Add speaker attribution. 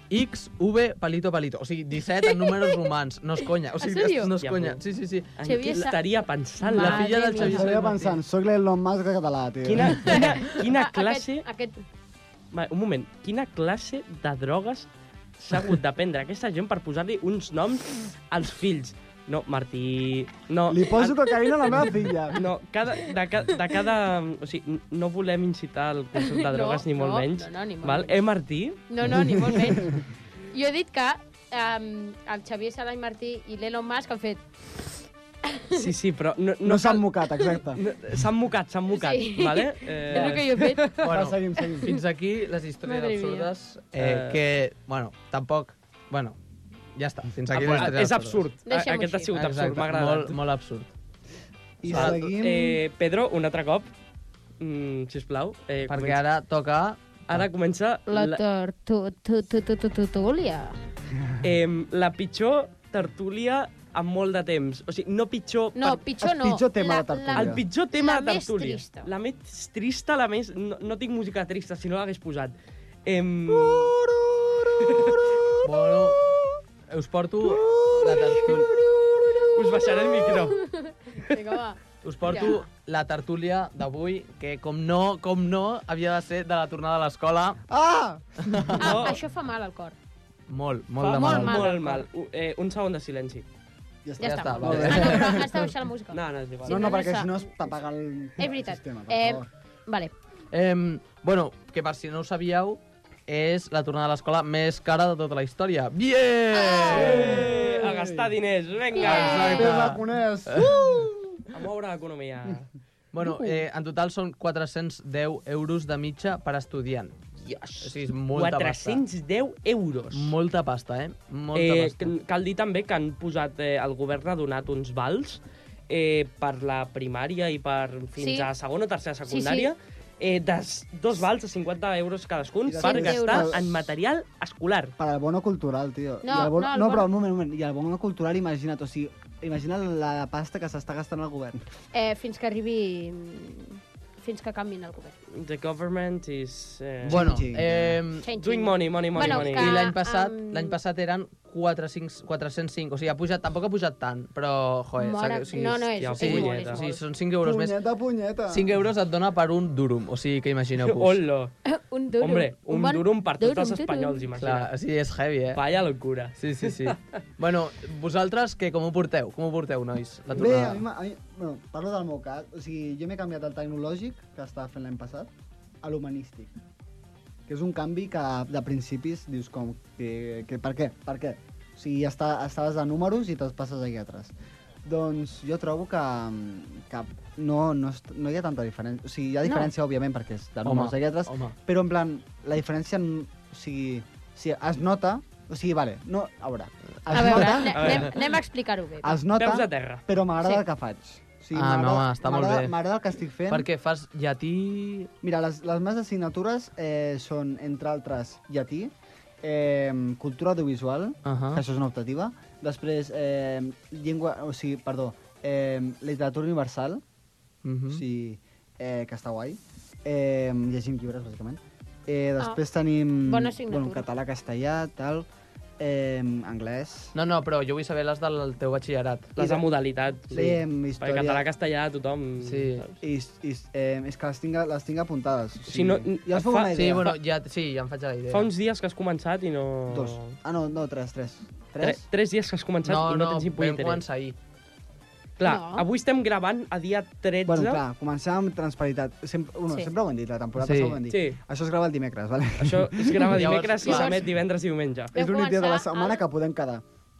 Speaker 1: XV palito palito, o sigui, 17 en números romans, no és conya. O sigui,
Speaker 2: En sèrio?
Speaker 1: No és
Speaker 3: Ja,
Speaker 1: conya,
Speaker 3: però-
Speaker 1: sí, sí, sí.
Speaker 3: En
Speaker 2: Xavier
Speaker 3: qui
Speaker 2: Sa-
Speaker 3: estaria pensant?
Speaker 1: La
Speaker 2: Madre
Speaker 1: filla del
Speaker 2: mía.
Speaker 1: Xavier Sala
Speaker 4: Estaria
Speaker 1: i Martí.
Speaker 4: pensant, soc l'Elon Musk de català, tio.
Speaker 3: Quina, quina, quina
Speaker 2: Ah,
Speaker 3: classe...
Speaker 2: Aquest, aquest...
Speaker 3: Va, Un moment, quina classe de drogues s'ha hagut de prendre aquesta gent per posar-li uns noms als fills? No, Martí... No,
Speaker 4: Li poso cocaïna a la meva filla.
Speaker 3: No, cada, de, ca, de cada... O sigui, no volem incitar al consum de drogues, ni molt
Speaker 2: no,
Speaker 3: menys.
Speaker 2: No, no, ni molt
Speaker 3: Val?
Speaker 2: menys.
Speaker 3: Eh, Martí?
Speaker 2: No, no, ni molt menys. Jo he dit que um, el Xavier Sala i Martí i l'Elon Musk han fet...
Speaker 3: Sí, sí, però... No,
Speaker 4: No s'han mocat, exacte.
Speaker 3: no- S'han mocat, s'han mocat,
Speaker 2: Sí.
Speaker 3: vale? Eh,
Speaker 2: És el que jo he fet.
Speaker 4: Va,
Speaker 1: Bueno,
Speaker 4: seguim, seguim.
Speaker 1: fins aquí les històries
Speaker 2: Madre
Speaker 1: absurdes, eh,
Speaker 3: Eh,
Speaker 1: que, bueno, tampoc... Bueno, ja està, fins aquí les
Speaker 3: Ah,
Speaker 1: històries
Speaker 3: és absurd. A-
Speaker 2: Deixem-ho
Speaker 3: Aquest ha
Speaker 2: així.
Speaker 3: sigut absurd,
Speaker 1: Exacte,
Speaker 3: m'ha agradat.
Speaker 1: Molt, molt absurd.
Speaker 4: I
Speaker 1: Ah,
Speaker 4: seguim...
Speaker 3: Eh, Pedro, un altre cop, mm, sisplau. Eh,
Speaker 1: Perquè
Speaker 3: comença-
Speaker 1: ara toca...
Speaker 3: ara comença
Speaker 2: La
Speaker 3: la,
Speaker 2: tortulia.
Speaker 3: eh, la pitjor tertúlia amb molt de temps. O sigui, no pitjor...
Speaker 2: No,
Speaker 3: per-
Speaker 2: pitjor
Speaker 4: el
Speaker 2: no.
Speaker 4: pitjor tema de tertúlia.
Speaker 3: el pitjor tema
Speaker 2: la
Speaker 3: de tertúlia.
Speaker 2: Més trista.
Speaker 3: La més trista, la més... No, no tinc música trista, si no l'hagués posat. Em...
Speaker 1: Uh! Bueno, us porto la tertúlia,
Speaker 3: Us baixaré el micro.
Speaker 2: Vinga, va.
Speaker 1: us porto la tertúlia d'avui, que com no, com no, havia de ser de la tornada a l'escola.
Speaker 4: Ah!
Speaker 2: Ah, això fa mal al cor.
Speaker 1: Molt,
Speaker 3: Fa
Speaker 1: molt de
Speaker 3: molt,
Speaker 1: mal.
Speaker 3: mal. Molt mal. U- Eh, un segon de silenci.
Speaker 2: Ja,
Speaker 4: Ja està.
Speaker 1: Ja
Speaker 2: està.
Speaker 1: està,
Speaker 2: molt bé.
Speaker 1: vale.
Speaker 2: Ah, no, però has de baixar la música.
Speaker 3: No, no, és igual.
Speaker 4: No, no,
Speaker 2: no
Speaker 4: perquè
Speaker 2: s'ha-
Speaker 4: si no es t'apaga el
Speaker 2: És veritat.
Speaker 4: sistema, per
Speaker 2: Eh,
Speaker 4: favor.
Speaker 2: vale.
Speaker 1: Eh, bueno, que per si no ho sabíeu, és la tornada a l'escola més cara de tota la història. Bien!
Speaker 3: Eh, a gastar diners, vinga.
Speaker 1: Exacte.
Speaker 2: eh,
Speaker 4: Té raconès.
Speaker 3: Eh. A moure l'economia.
Speaker 1: Bueno, eh, en total són 410 euros de mitja per estudiant. O sigui, és molta
Speaker 3: 410 euros.
Speaker 1: pasta. Molta pasta, eh? Molta
Speaker 3: eh,
Speaker 1: pasta.
Speaker 3: que- cal dir també que han posat, eh, el govern ha donat uns vals eh, per la primària i per fins
Speaker 2: Sí.
Speaker 3: a segona o tercera
Speaker 2: sí.
Speaker 3: secundària. Eh, des, dos vals de 50 euros cadascun
Speaker 4: I de
Speaker 3: per
Speaker 2: cent
Speaker 3: gastar
Speaker 2: euros.
Speaker 3: en material escolar.
Speaker 4: Per al bono cultural, tio.
Speaker 2: No,
Speaker 4: I el
Speaker 2: no,
Speaker 4: bono... no,
Speaker 2: el
Speaker 4: no però
Speaker 2: bono-
Speaker 4: un moment, un moment. I el bono cultural, imagina't, o sigui, imagina la pasta que s'està gastant el govern.
Speaker 2: Eh, fins que arribi... mm, Fins que canvin el govern.
Speaker 3: The government is... Eh,
Speaker 1: Bueno,
Speaker 4: Changing.
Speaker 1: eh,
Speaker 2: Changing.
Speaker 3: Doing money, money, money,
Speaker 2: Bueno,
Speaker 3: money.
Speaker 2: que-
Speaker 1: i l'any passat,
Speaker 2: amb-
Speaker 1: l'any passat eren 4, 5, 405, o sigui, ha pujat, tampoc ha pujat tant, però, joder,
Speaker 2: Mora...
Speaker 1: o sigui,
Speaker 2: No, no, és,
Speaker 3: hòstia,
Speaker 2: és molt, és
Speaker 3: punyeta.
Speaker 1: o sigui,
Speaker 2: molt.
Speaker 1: són 5 euros més.
Speaker 4: punyeta, punyeta.
Speaker 1: 5 euros et dona per un durum, o sigui, que imagineu-vos.
Speaker 3: Hola.
Speaker 2: Un duro.
Speaker 3: Hombre, un,
Speaker 2: bon
Speaker 3: durum per tots els
Speaker 2: durum.
Speaker 3: espanyols,
Speaker 1: Clar,
Speaker 3: imagina't.
Speaker 1: o sigui, és heavy, eh?
Speaker 3: Vaya locura.
Speaker 1: Sí, sí, sí. bueno, vosaltres, que com ho porteu? Com ho porteu, nois? La
Speaker 4: Bé, a mi,
Speaker 1: tornada.
Speaker 4: m'a- a mi, bueno, parlo del meu cas. O sigui, jo m'he canviat del tecnològic que estava fent l'any passat a l'humanístic. Que és un canvi que de principis dius com... Que, que, per què? Per què? O sigui, està, estaves a números i te'ls passes a lletres. Doncs jo trobo que, que no, no, est- no hi ha tanta diferència. O sigui, hi ha
Speaker 2: No.
Speaker 4: diferència, òbviament, perquè és de
Speaker 1: Home,
Speaker 4: números a lletres,
Speaker 1: home.
Speaker 4: però en plan, la diferència... n- O sigui, si es nota... O sigui, vale, no... A veure, es
Speaker 2: A veure,
Speaker 4: nota,
Speaker 2: ane- anem, anem a explicar-ho bé.
Speaker 4: es nota
Speaker 3: Peus a terra.
Speaker 4: però m'agrada
Speaker 2: Sí.
Speaker 4: el que faig. O sigui,
Speaker 1: Ah,
Speaker 4: m'agrada-
Speaker 1: no, està molt
Speaker 4: m'agrada-
Speaker 1: bé.
Speaker 4: M'agrada el que estic fent.
Speaker 1: Perquè fas llatí...
Speaker 4: Mira, les, les meves assignatures eh, són, entre altres, llatí, eh, cultura audiovisual,
Speaker 1: Ahà.
Speaker 4: que això és una optativa, després, eh, llengua, o sigui, perdó, eh, literatura universal,
Speaker 1: Mhm.
Speaker 4: o sigui, eh, que està guai, eh, llegim llibres, bàsicament. Eh, després tenim...
Speaker 2: bona assignatura.
Speaker 4: Bueno, català, castellà, tal, eh, anglès...
Speaker 1: No, no, però jo vull saber les del teu batxillerat.
Speaker 3: Les de modalitat.
Speaker 4: Sí, eh, història...
Speaker 3: Perquè català, castellà, tothom...
Speaker 1: Sí.
Speaker 3: saps?
Speaker 4: I, i, eh, és que les tinc, les tinc apuntades. O sigui,
Speaker 3: no-
Speaker 4: ja us fa
Speaker 3: fa-
Speaker 4: una idea.
Speaker 1: Sí, bueno, ja, sí, ja em faig la idea.
Speaker 3: Fa uns dies que has començat i no...
Speaker 4: Dos. Ah, no, no, tres, tres.
Speaker 3: Tre,
Speaker 4: Tres?
Speaker 3: tres dies que has començat
Speaker 1: No,
Speaker 3: i no,
Speaker 1: no,
Speaker 3: tens ni puta
Speaker 1: vam
Speaker 3: idea.
Speaker 1: començar ahir.
Speaker 3: Clar,
Speaker 2: No.
Speaker 3: avui estem gravant a dia 13.
Speaker 4: Bueno, clar, començar amb transperitat. Sempre, bueno,
Speaker 2: Sí.
Speaker 4: sempre ho hem dit, la temporada
Speaker 1: Sí.
Speaker 4: passada ho hem dit.
Speaker 3: Sí.
Speaker 4: Això es grava el dimecres, vale?
Speaker 3: Això es grava
Speaker 1: Llavors,
Speaker 3: dimecres i
Speaker 1: clar.
Speaker 3: s'emet divendres i diumenge.
Speaker 2: Vam
Speaker 4: és l'únic dia de la
Speaker 2: començar
Speaker 4: setmana
Speaker 2: el-
Speaker 4: que podem quedar.